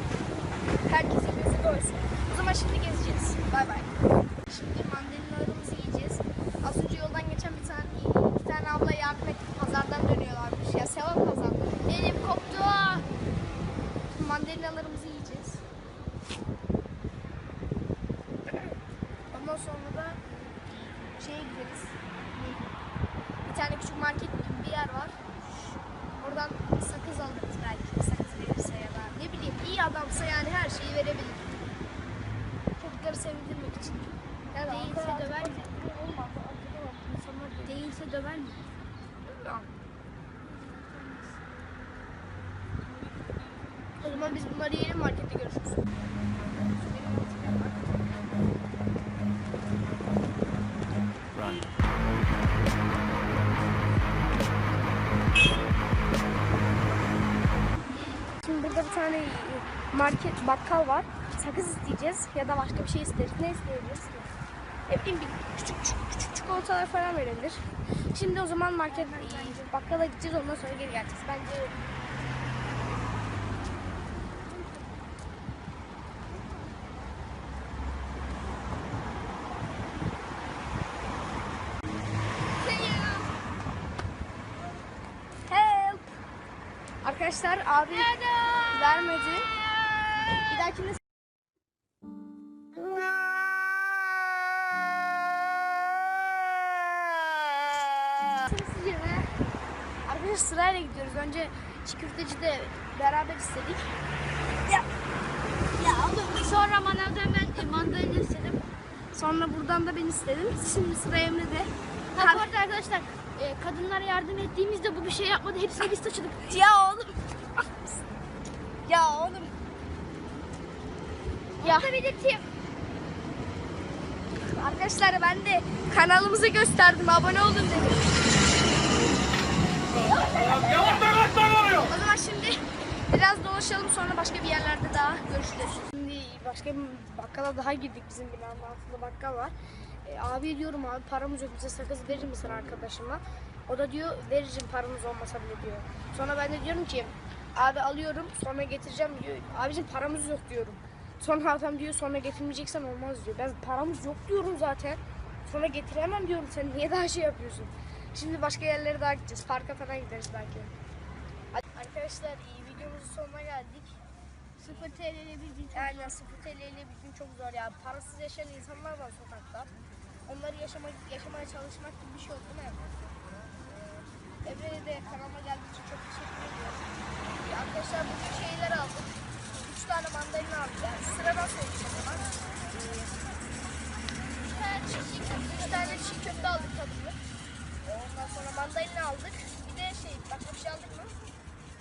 Herkesin gözü doysun. O zaman şimdi gezeceğiz. Bay bay. Şimdi mandalinalarımızı yiyeceğiz. Az önce yoldan geçen bir tane iki tane abla yardım etti. Pazardan dönüyorlarmış. Ya sevap pazarda. Elim koptu. Şimdi mandalinalarımızı yiyeceğiz. Ondan sonra da şeye gideriz. Bir tane küçük market gibi bir yer var. Oradan sakız alırız belki. Sakız verirse ya da ne bileyim iyi adamsa yani her şeyi verebilir. Çocukları sevindirmek için. Yani Değilse döver mi? Olmaz. Değilse döver mi? O zaman biz bunları yiyelim markette tane e, market bakkal var. Sakız isteyeceğiz ya da başka bir şey isteriz. Ne isteyebiliriz ki? Ne bir küçük, küçük küçük çikolatalar falan verilir. Şimdi o zaman market e, bakkala gideceğiz ondan sonra geri geleceğiz. Bence Arkadaşlar abi... Nerede? Vermedi. Bir dahakine Arkadaşlar sırayla gidiyoruz. Önce çiğ köftecide beraber istedik. Ya. Ya. Sonra manavdan ben mandalina istedim. Sonra buradan da ben istedim. Şimdi sıra Emre'de. Ha, bu arada arkadaşlar e, kadınlara yardım ettiğimizde bu bir şey yapmadı. Hepsini biz taşıdık. Ya oğlum. Ya oğlum. Ya. Onu da belirteyim. Arkadaşlar ben de kanalımızı gösterdim. Abone olun dedim. O zaman şimdi biraz dolaşalım sonra başka bir yerlerde daha görüşürüz. Şimdi başka bir bakkala daha girdik bizim binanın altında bakkal var. E, abi diyorum abi paramız yok bize sakız verir misin arkadaşıma? O da diyor veririm paramız olmasa bile diyor. Sonra ben de diyorum ki abi alıyorum sonra getireceğim diyor. Abicim paramız yok diyorum. Sonra adam diyor sonra getirmeyeceksen olmaz diyor. Ben paramız yok diyorum zaten. Sonra getiremem diyorum sen niye daha şey yapıyorsun? Şimdi başka yerlere daha gideceğiz. Parka falan gideriz belki. Arkadaşlar iyi videomuzun sonuna geldik. 0 TL ile bir gün çok Aynen 0 TL ile bir gün çok zor ya. Parasız yaşayan insanlar var sokakta. Onları yaşamak, yaşamaya çalışmak gibi bir şey değil mi Emre? Emre'ye de kanalıma geldiği için çok teşekkür ediyorum. Arkadaşlar bugün şeyler aldık. 3 tane mandalina aldık. Yani sıra nasıl olacak o zaman? 3 tane çiğ köfte, 3 tane çiğ köfte aldık tabii. Ondan sonra mandalina aldık. Bir de şey başka bir şey aldık mı?